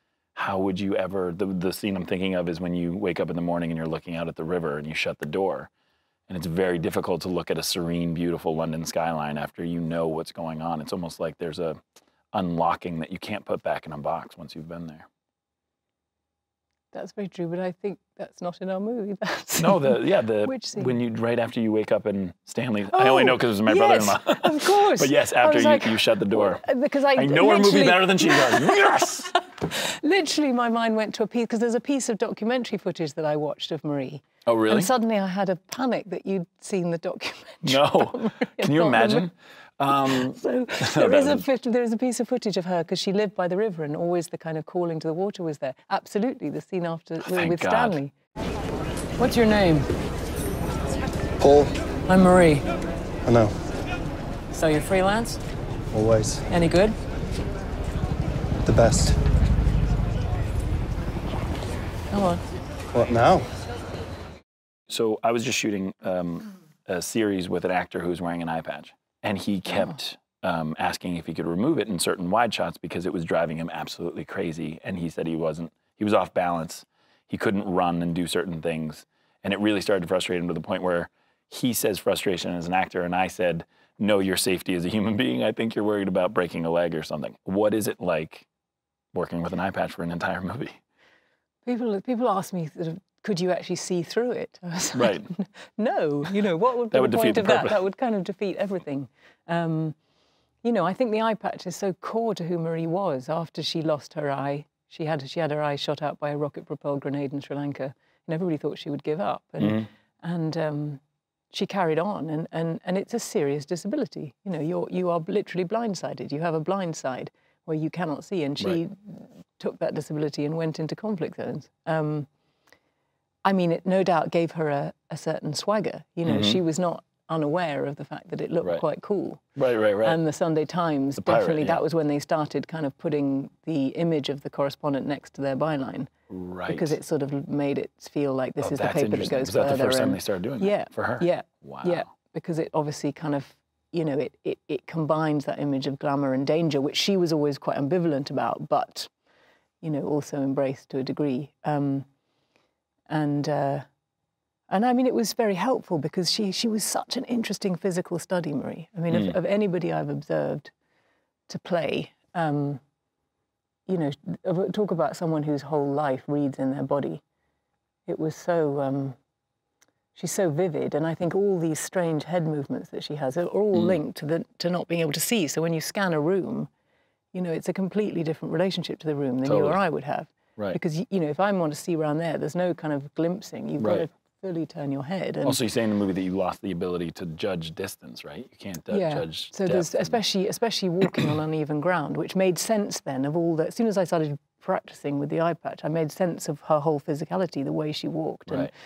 how would you ever the, the scene i'm thinking of is when you wake up in the morning and you're looking out at the river and you shut the door and it's very difficult to look at a serene beautiful london skyline after you know what's going on. It's almost like there's a unlocking that you can't put back in a box once you've been there that's very true, but I think that's not in our movie. That's No, the yeah the Which scene? when you right after you wake up in Stanley. I only know Oh, because it was my yes, brother-in-law. of course. but yes, after you, like, you shut the door. Because I, I know her movie better than she does. yes. Literally, my mind went to a piece because there's a piece of documentary footage that I watched of Marie. Oh really? And suddenly I had a panic that you'd seen the documentary. No. Can you imagine? Um, So there is a there is a piece of footage of her because she lived by the river and always the kind of calling to the water was there. Absolutely, the scene after with, Oh, with God. Stanley. What's your name? Paul, I'm Marie. I know, So you're freelance? always Any good? the best. Come on. What now? so I was just shooting um, a series with an actor who was wearing an eye patch, and he kept um, asking if he could remove it in certain wide shots because it was driving him absolutely crazy. And he said he wasn't. He was off balance. He couldn't run and do certain things, and it really started to frustrate him to the point where he says frustration as an actor, and I said, "No, your safety as a human being. I think you're worried about breaking a leg or something." What is it like working with an eye patch for an entire movie? People people ask me sort of, could you actually see through it? Like, Right. no, you know, what would be would the point the of that? purpose. That would kind of defeat everything. Um, you know, I think the eye patch is so core to who Marie was. After she lost her eye, she had she had her eye shot out by a rocket-propelled grenade in Sri Lanka, and everybody thought she would give up. And Mm-hmm. and um, she carried on, and, and and it's a serious disability. You know, you're you are literally blindsided. You have a blind side where you cannot see, and she Right. took that disability and went into conflict zones. Um, I mean, it no doubt gave her a, a certain swagger. You know, she was not unaware of the fact that it looked. Right. quite cool. Right, right, right. And the Sunday Times, pirate, definitely, yeah. that was when they started kind of putting the image of the correspondent next to their byline right. because it sort of made it feel like this Oh, is the paper that goes Was that the further. first time they started doing that yeah, for her? Yeah, Wow. yeah, because it obviously kind of, you know, it, it, it combines that image of glamour and danger, which she was always quite ambivalent about, but, you know, also embraced to a degree. Um, and uh, and I mean, it was very helpful because she she was such an interesting physical study, Marie. I mean, Hmm. of, of anybody I've observed to play, um, you know, talk about someone whose whole life reads in their body. It was so. Um, she's so vivid, and I think all these strange head movements that she has are all Hmm. linked to the to not being able to see. So when you scan a room, you know, it's a completely different relationship to the room than you or I would have. Right. Because you know, if I want to see around there, there's no kind of glimpsing. You've got to fully turn your head. And Also, you say in the movie that you lost the ability to judge distance, right? You can't uh, judge. So there's and- especially especially walking on uneven ground, which made sense then of all that. As soon as I started practicing with the eye patch, I made sense of her whole physicality, the way she walked, and Right.